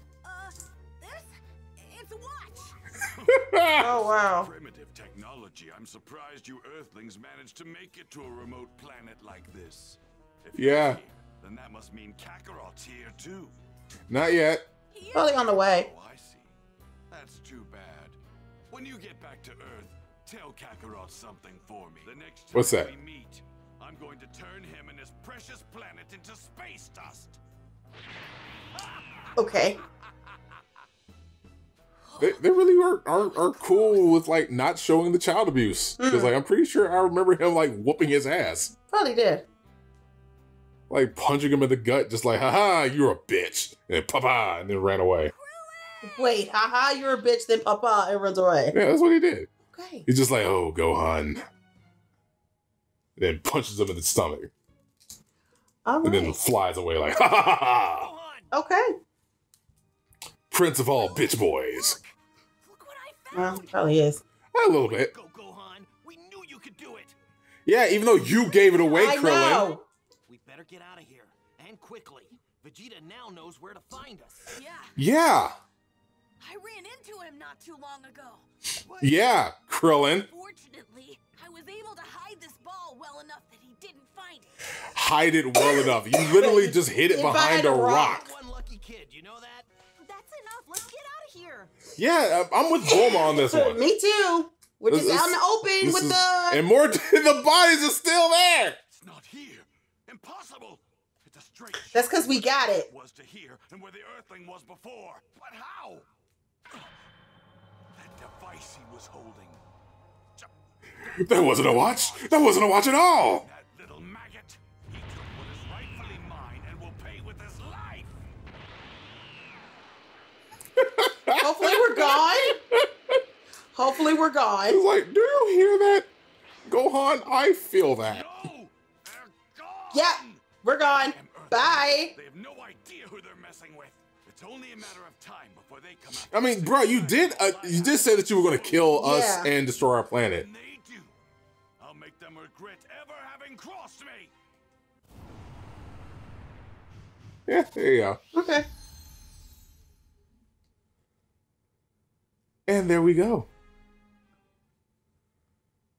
uh, there's. It's a watch. Oh, wow. Primitive technology. I'm surprised you Earthlings managed to make it to a remote planet like this. If you're Yeah. Here, then that must mean Kakarot's here too. Not yet. He Probably on the way. Oh, I see. That's too bad. When you get back to Earth, tell Kakarot something for me. The next time What's that? we meet, I'm going to turn him and his precious planet into space dust. Okay. They, they really are, are are cool with like not showing the child abuse. Because mm. like I'm pretty sure I remember him like whooping his ass. Probably did. Like punching him in the gut, just like, haha, you're a bitch. And papa and then ran away. Wait, haha, you're a bitch, then Papa and runs away. Yeah, that's what he did. Okay. He's just like, oh, Gohan. And then punches him in the stomach. All And then flies away like, ha ha ha ha. Okay. Prince of all bitch boys. look what I Well, found. he probably is. A little bit. Go, Gohan. We knew you could do it. Yeah, even though you gave it away, I Krillin. know. We better get out of here. And quickly. Vegeta now knows where to find us. Yeah, Yeah. I ran into him not too long ago. Yeah, Krillin. Fortunately, I was able to hide this ball well enough that he didn't find it. Hide it well enough. You literally just hid it It behind behind a a rock. rock. One lucky kid, you know that? That's enough. Let's get out of here. Yeah, I'm with Bulma on this one. Me too. We're This- just out in the open with is- the. and more. the bodies are still there. It's not here. Impossible. It's a straight That's because we got it. Was to here and where the Earthling was before. But how? That device he was holding. That wasn't a watch. That wasn't a watch at all. That little maggot. He took what is rightfully mine and will pay with his life. Hopefully we're gone. Hopefully we're It's gone. like, do you hear that, Gohan? I feel that. No, gone. Yeah, we're gone. Damn Earthlings. Bye. They have no idea who they're messing with. It's only a matter of time before they come out. I mean, bro, you did. Uh, you did say that you were going to kill us Yeah. and destroy our planet. When they do, I'll make them regret ever having crossed me. Yeah, there you go. Okay. And there we go.